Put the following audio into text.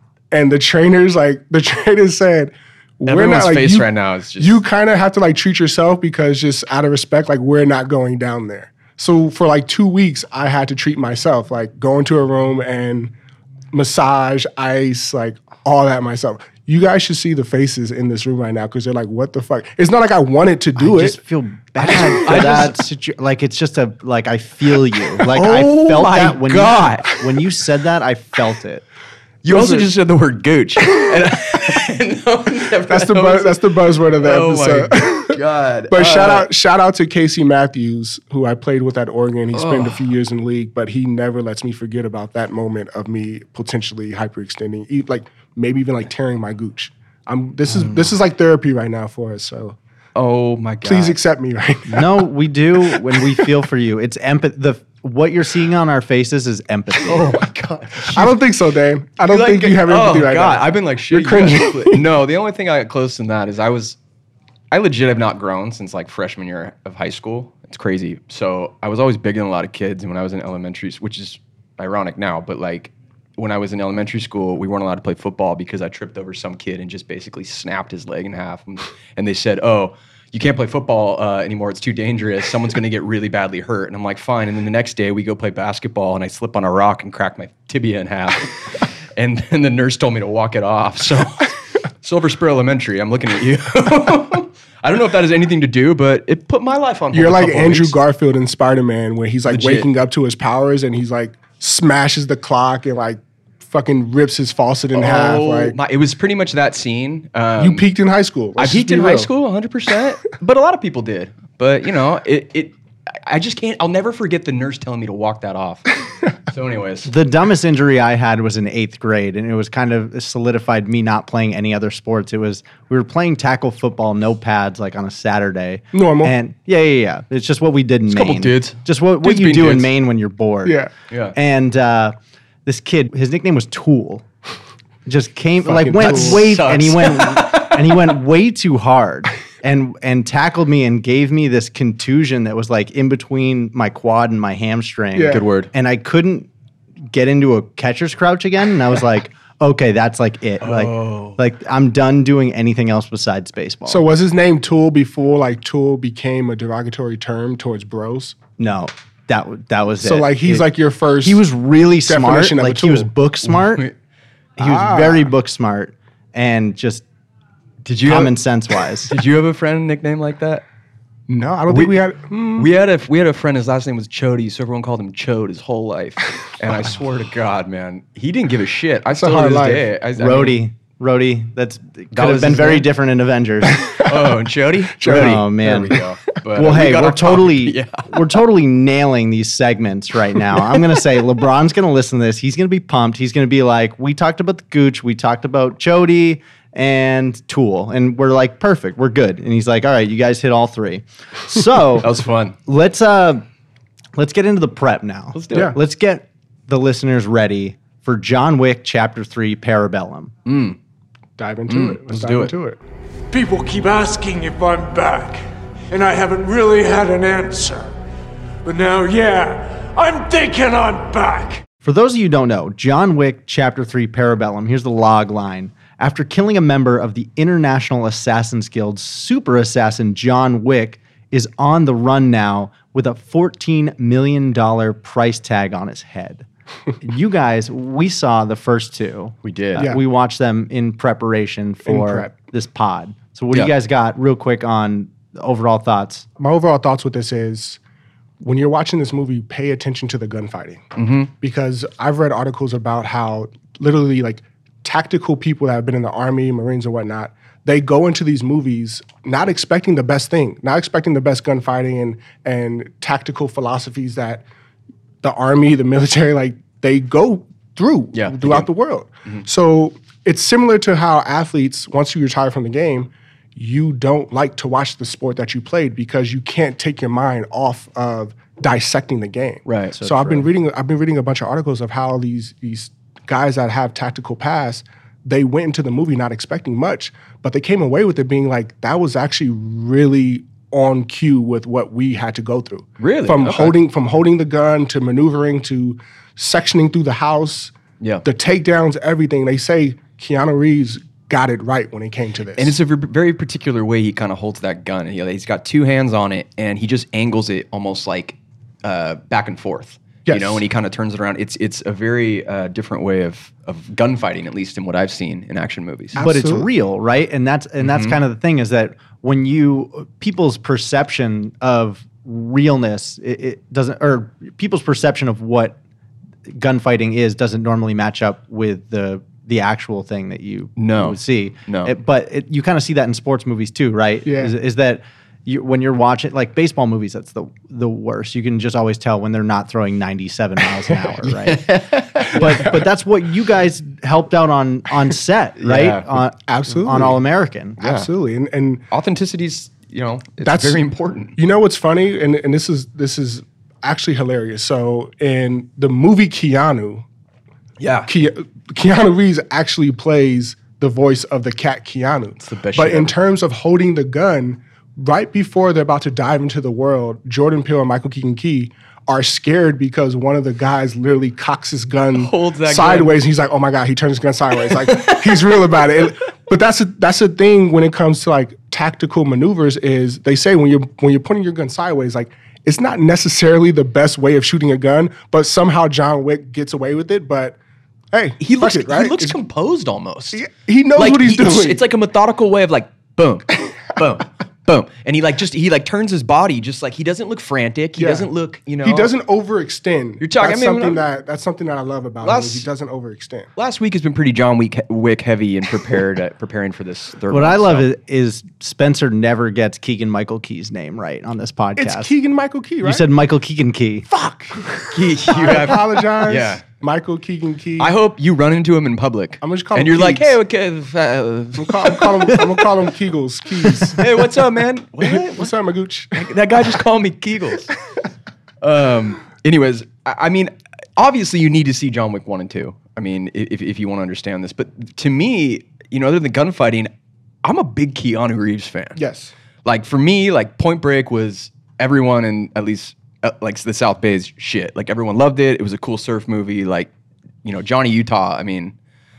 And the trainers, like the trainers said, we're Everyone's not like face you, right now is just you kind of have to like treat yourself because just out of respect, like we're not going down there. So for like two weeks, I had to treat myself, like go into a room and massage, ice, like all that myself. You guys should see the faces in this room right now because they're like, "What the fuck?" It's not like I wanted to do I it. just feel bad for that situation. Like it's just a like I feel you. Like I Oh felt my that when God. you when you said that I felt it. You also are- just said the word gooch. And I- and no one's ever that's the noticed. buzz, that's the buzzword of the Oh episode. my god! But Uh, shout out, shout out to Casey Matthews, who I played with at Oregon. He spent a few years in the league, but he never lets me forget about that moment of me potentially hyperextending, e- like maybe even like tearing my gooch. I'm this is this is like therapy right now for us. So Oh my god! please accept me right now. No, we do when we feel for you. It's empathy. The what you're seeing on our faces is empathy. oh my god! I don't think so, Dan. I don't think you have empathy oh right god! now. I've been like shit. You're you got cli- no, the only thing I got close to that is I was, I legit have not grown since like freshman year of high school. It's crazy. So I was always bigger than a lot of kids, and when I was in elementary, s- which is ironic now, but like. When I was in elementary school, we weren't allowed to play football because I tripped over some kid and just basically snapped his leg in half. And, and they said, "Oh, you can't play football uh, anymore. It's too dangerous. Someone's going to get really badly hurt. And I'm like, fine. And then the next day we go play basketball and I slip on a rock and crack my tibia in half. and then the nurse told me to walk it off. So Silver Spur Elementary, I'm looking at you. I don't know if that has anything to do, but it put my life on hold. You're a like couple Andrew weeks. Garfield in Spider Man, where he's like Legit. waking up to his powers and he's like smashes the clock and like fucking rips his faucet in half. Oh, Like my, it was pretty much that scene. Um, you peaked in high school. I Let's just peaked be in high real. school, 100, percent but a lot of people did. But you know, it, it, I- I just can't. I'll never forget the nurse telling me to walk that off. so, anyways, The dumbest injury I had was in eighth grade, and it was kind of solidified me not playing any other sports. It was we were playing tackle football, no pads, like on a Saturday. Normal. And yeah, yeah, yeah. It's just what we did in Maine. couple dudes. Just what, what Dudes you being do in dudes. Maine when you're bored. Yeah. Yeah. And uh, this kid, his nickname was Tool. Just came like Fucking went Tool. way Sucks. and he went and he went way too hard and and tackled me and gave me this contusion that was like in between my quad and my hamstring Yeah. Good word. and I couldn't get into a catcher's crouch again. And I was like, okay, that's like it. Like, like I'm done doing anything else besides baseball. So was his name Tool before like Tool became a derogatory term towards bros? no, that w- that was So it. like he's It- like your first. he was really smart. definition of a Like he was tool. book smart. he was very book smart and just did you common have, sense wise. did you have a friend nickname like that? no, I don't think we had. Hmm. We had a we had a friend. His last name was Chody, so everyone called him Chode his whole life. And I swear to God, man, he didn't give a shit. I still hard to this life. day. I, I mean- Rhodey. Rhodey. That's could have was been his very name? different in Avengers. oh, and Chody. Rhodey. Oh man. There we go. But, Well, uh, we hey, got we're off topic. totally Yeah. we're totally nailing these segments right now. I'm gonna say LeBron's gonna listen to this. He's gonna be pumped. He's gonna be like, we talked about the Gooch, we talked about Jody and Tool, and we're like, perfect, we're good. And he's like, all right, you guys hit all three. So That was fun. let's uh let's get into the prep now. Let's do Yeah. it. Let's get the listeners ready for John Wick Chapter Three Parabellum. Dive into it. Let's, let's dive do it. into it. People keep asking if I'm back. and I haven't really had an answer. But now, yeah, I'm thinking I'm back. For those of you who don't know, John Wick Chapter 3 Parabellum, here's the log line. After killing a member of the International Assassins Guild, super assassin John Wick is on the run now with a $14 million price tag on his head. you guys, we saw the first two. We did. Uh, Yeah. We watched them in preparation for prep. this pod. So, what do you Yeah. guys got, real quick, on the overall thoughts? my overall thoughts with this is when you're watching this movie, pay attention to the gunfighting. Because I've read articles about how literally like tactical people that have been in the army, marines or whatnot, they go into these movies not expecting the best thing, not expecting the best gunfighting and and tactical philosophies that the army, the military, like they go through Yeah, they Mm-hmm. throughout the world. So it's similar to how athletes, once you retire from the game, you don't like to watch the sport that you played because you can't take your mind off of dissecting the game. Right. So, I've been reading I've been reading a bunch of articles of how these these guys that have tactical pass, they went into the movie not expecting much, but they came away with it being like that was actually really on cue with what we had to go through. Really? From Okay. holding from holding the gun to maneuvering to sectioning through the house. Yeah. The takedowns, everything. They say Keanu Reeves got it right when it came to this. And it's a v- very particular way he kind of holds that gun. You know, he's got two hands on it, and he just angles it almost like uh, back and forth. You Yes. know, and he kind of turns it around. It's it's a very uh, different way of of gunfighting, at least in what I've seen in action movies. Ab- but it's Absolutely. real, right? And that's and that's kind of the thing is that when you people's perception of realness, it, it doesn't, or people's perception of what gunfighting is doesn't normally match up with the the actual thing that you No. would see. No. It- but it, you kind of see that in sports movies too, right? Yeah. Is, is that you, when you're watching like baseball movies, that's the the worst. You can just always tell when they're not throwing 97 miles an hour, right? but but that's what you guys helped out on on set, right? Yeah. on, Absolutely. on All American. absolutely. And and Authenticity's, you know, it's That's- very important. You know what's funny, and and this is this is actually hilarious. So in the movie Keanu, Yeah. Ke- Keanu Reeves actually plays the voice of the cat Keanu. It's the best But shit in ever. terms of holding the gun, right before they're about to dive into the world, Jordan Peele and Michael Keaton Key are scared because one of the guys literally cocks his gun Holds that gun. sideways. He's like, "Oh my god!" He turns his gun sideways. Like he's real about it. And- but that's a, that's the thing when it comes to like tactical maneuvers is they say when you're when you're pointing your gun sideways, like it's not necessarily the best way of shooting a gun, but somehow John Wick gets away with it. But hey, He looks fuck it, right? he looks It's- composed almost. he knows like, what he's he- it's- doing. It's, like a methodical way of like boom, boom, boom, and he like just he like turns his body just like he doesn't look frantic. He Yeah. doesn't look you know he doesn't overextend. You're talking- That's I mean, something I'm- that that's something that I love about him. Is Last- he doesn't overextend. Last week has been pretty John Wick, Wick heavy and prepared uh, preparing for this third. What one, I love so. is, is Spencer never gets Keegan Michael Key's name right on this It's podcast. Keegan Michael Key, right? you said Michael Keegan Key. fuck. He- you I have- apologize. Yeah. Michael Keegan Key. I hope you run into him in public. I'm just calling and you're him like, Keegs. hey, okay, uh, Call- I'm, call him, I'm gonna call him Kegels. Keys. hey, what's up, man? What? What's up, my gooch? that guy just called me Kegels. Um, anyways, I, I mean, obviously you need to see John Wick one and two. I mean, i- if, if you want to understand this, but to me, you know, other than gunfighting, I'm a big Keanu Reeves fan. Yes. Like for me, like Point Break was everyone in at least uh, like the South Bay's shit. Like everyone loved it. It was a cool surf movie. Like you know Johnny Utah. I mean.